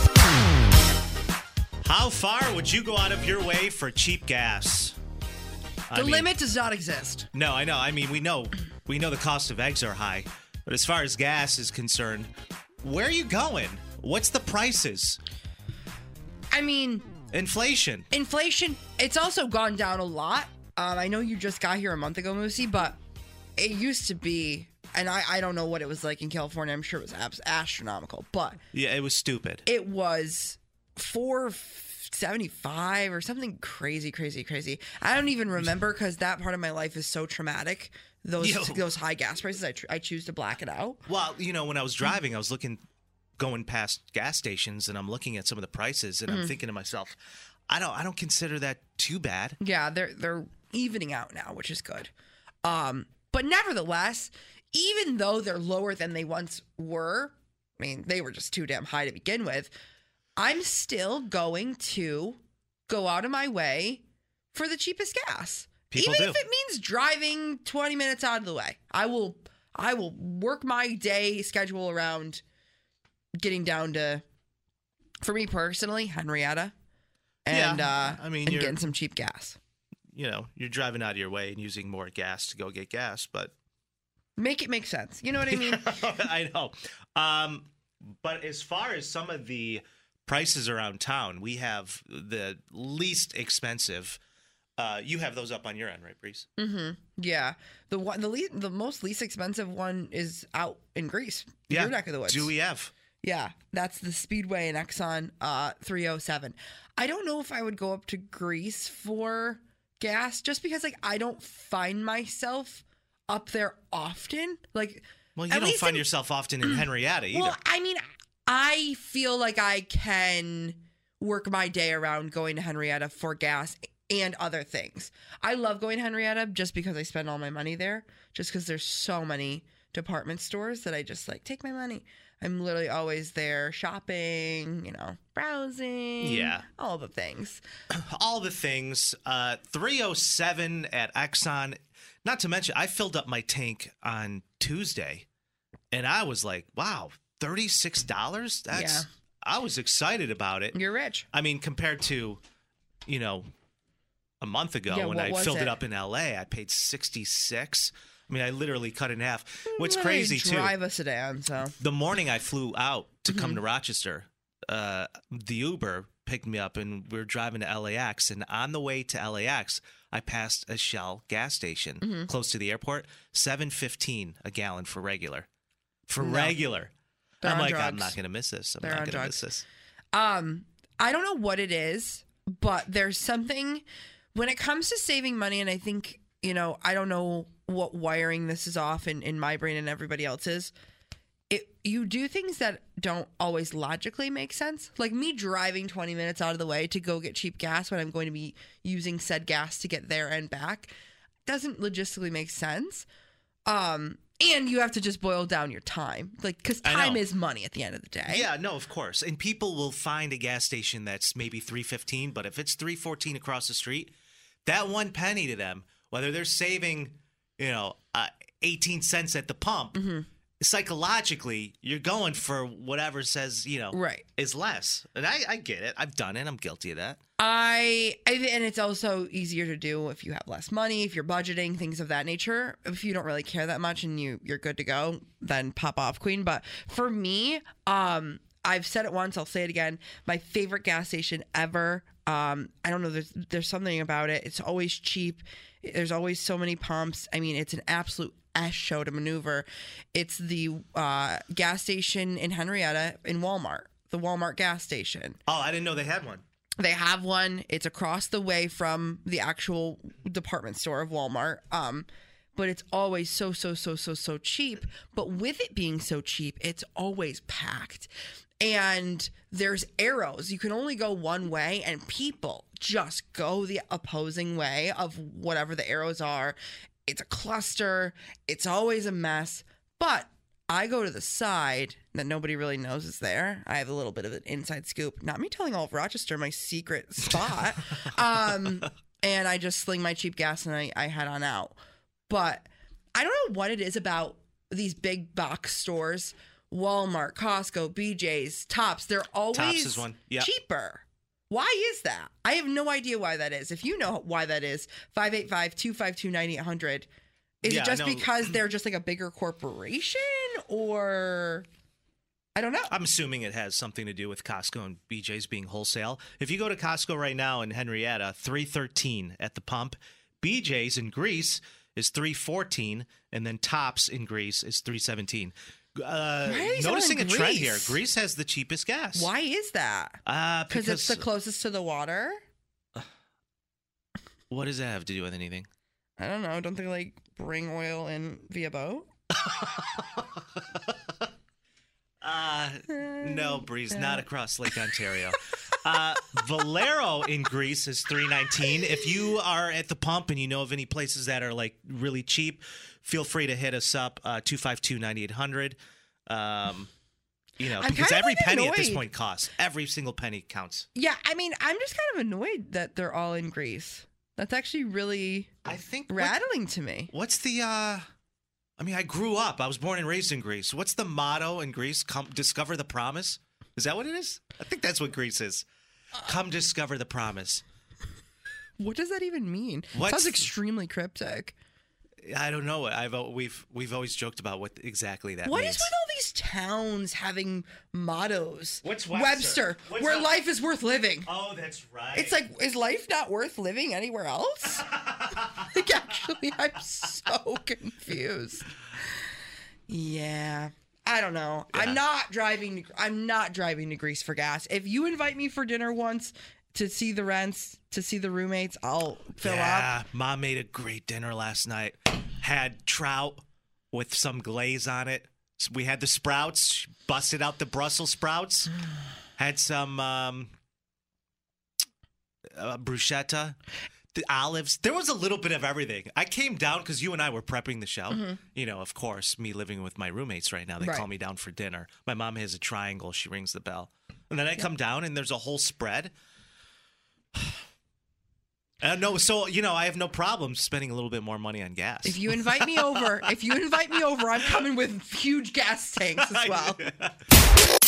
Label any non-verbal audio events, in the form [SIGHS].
How far would you go out of your way for cheap gas? The limit does not exist. No, I know. I mean, we know we know the cost of eggs are high, but as far as gas is concerned, where are you going? What's the prices? I mean, Inflation. inflation, it's also gone down a lot. Um, I know you just got here a month ago, Moosey, but it used to be, and I, I don't know what it was like in California. I'm sure it was abs- astronomical, but Yeah, it was stupid. it was four seventy five or something crazy, crazy, crazy. I don't even remember because that part of my life is so traumatic. Those Yo. those high gas prices, I, tr- I choose to black it out. Well, you know, when I was driving, I was looking, going past gas stations, and I'm looking at some of the prices, and I'm thinking to myself, I don't, I don't consider that too bad. Yeah, they're they're evening out now, which is good. Um, but nevertheless, even though they're lower than they once were, I mean, they were just too damn high to begin with. I'm still going to go out of my way for the cheapest gas. People even do. if it means driving 20 minutes out of the way. I will I will work my day schedule around getting down to for me personally, Henrietta. And Yeah, uh I mean, and you're- getting some cheap gas. You know, you're driving out of your way and using more gas to go get gas, but Make it make sense. You know what I mean? [LAUGHS] I know. Um, but as far as some of the prices around town, we have the least expensive. Uh, you have those up on your end, right, Breeze? mm-hmm. Yeah. The one the le- the most least expensive one is out in Greece. Yeah. Your neck of the woods. Do we have? Yeah, that's the Speedway in Exxon uh 307. I don't know if I would go up to Greece for gas just because like I don't find myself up there often. Like Well, you don't find in- yourself often in [CLEARS THROAT] Henrietta either. Well, I mean, I feel like I can work my day around going to Henrietta for gas and other things. I love going to Henrietta just because I spend all my money there, just because there's so many department stores that I just like take my money. I'm literally always there shopping, you know, browsing, Yeah. all the things. [CLEARS THROAT] all the things. Uh, 307 at Exxon. Not to mention, I filled up my tank on Tuesday, and I was like, "Wow, thirty six dollars! That's." Yeah. I was excited about it. You're rich. I mean, compared to, you know, a month ago Yeah, when I filled it? it? up in LA, I paid sixty six. I mean, I literally cut in half. What's I crazy too? Drive a sedan, so the morning I flew out to come Mm-hmm. to Rochester, uh, the Uber picked me up and we are driving to LAX. And on the way to LAX, I passed a Shell gas station Mm-hmm. close to the airport. Seven fifteen a gallon for regular. For No. regular. They're I'm like, I'm not gonna miss this. I'm They're not gonna drugs. miss this. Um, I don't know what it is, but there's something when it comes to saving money, and I think, you know, I don't know what wiring this is off in, in my brain and everybody else's. It you do things that don't always logically make sense. Like me driving 20 minutes out of the way to go get cheap gas when I'm going to be using said gas to get there and back doesn't logistically make sense. Um and you have to just boil down your time. Like cuz time is money at the end of the day. Yeah, no, of course. And people will find a gas station that's maybe three fifteen, but if it's three fourteen across the street, that one penny to them, whether they're saving, you know, uh, eighteen cents at the pump, Mm-hmm. psychologically, you're going for whatever says, you know, Right. is less. And I, I get it. I've done it. I'm guilty of that. I, I and it's also easier to do if you have less money, if you're budgeting, things of that nature. If you don't really care that much and you you're good to go, then pop off queen. But for me, um, I've said it once, I'll say it again. My favorite gas station ever. Um, I don't know. There's there's something about it. It's always cheap. There's always so many pumps. I mean, it's an absolute S show to maneuver. It's the uh, gas station in Henrietta in Walmart, the Walmart gas station. Oh, I didn't know they had one. They have one. It's across the way from the actual department store of Walmart. Um, but it's always so so so so so cheap. But with it being so cheap, it's always packed. And there's arrows. You can only go one way, and people just go the opposing way of whatever the arrows are. It's a cluster. It's always a mess. But I go to the side that nobody really knows is there. I have a little bit of an inside scoop. Not me telling all of Rochester my secret [LAUGHS] spot. um, and I just sling my cheap gas and I, I head on out. But I don't know what it is about these big box stores Walmart, Costco, BJ's, Tops. They're always one. Yep. cheaper. Why is that? I have no idea why that is. If you know why that is, 585 252 9800. Is Yeah, it just because [CLEARS THROAT] they're just like a bigger corporation or I don't know. I'm assuming it has something to do with Costco and BJ's being wholesale. If you go to Costco right now in Henrietta, 313 at the pump. BJ's in Greece is 314 and then Tops in Greece is 317. Uh, noticing a in trend here. Greece? Greece has the cheapest gas. Why is that? Uh, Because because it's the closest to the water? [SIGHS] what does that have to do with anything? I don't know. Don't they like bring oil in via boat? [LAUGHS] Uh, no, Breeze, not across Lake Ontario. [LAUGHS] Uh, Valero in Greece is three nineteen. If you are at the pump and you know of any places that are like really cheap, feel free to hit us up uh, two five two ninety eight hundred. Um, you know, I'm because kind of, every like, penny at this point costs. Every single penny counts. Yeah, I mean, I'm just kind of annoyed that they're all in Greece. That's actually really I think. what- rattling to me. what's the? uh I mean, I grew up. I was born and raised in Greece. What's the motto in Greece? Come discover the promise. Is that what it is? I think that's what Greece is. Come discover the promise. What does that even mean? What's- Sounds extremely cryptic. I don't know. I've we've we've always joked about what exactly that What is means. with all these towns having mottos? What's Webster? Webster? What's where up? life is worth living. oh, that's right. It's like, is life not worth living anywhere else? [LAUGHS] like, actually, I'm so confused. Yeah, I don't know. Yeah. I'm not driving. I'm not driving to Greece for gas. If you invite me for dinner once to see the rents, to see the roommates, I'll fill up. yeah. Mom made a great dinner last night. Had trout with some glaze on it. So we had the sprouts. Busted out the Brussels sprouts. [SIGHS] Had some um, uh, bruschetta. The olives. There was a little bit of everything. I came down because you and I were prepping the show. You know, of course, me living with my roommates right now. They Right. call me down for dinner. My mom has a triangle. She rings the bell. And then I come down and there's a whole spread. [SIGHS] Uh, no, so you know I have no problem spending a little bit more money on gas. If you invite me over, [LAUGHS] if you invite me over, I'm coming with huge gas tanks as [LAUGHS] well.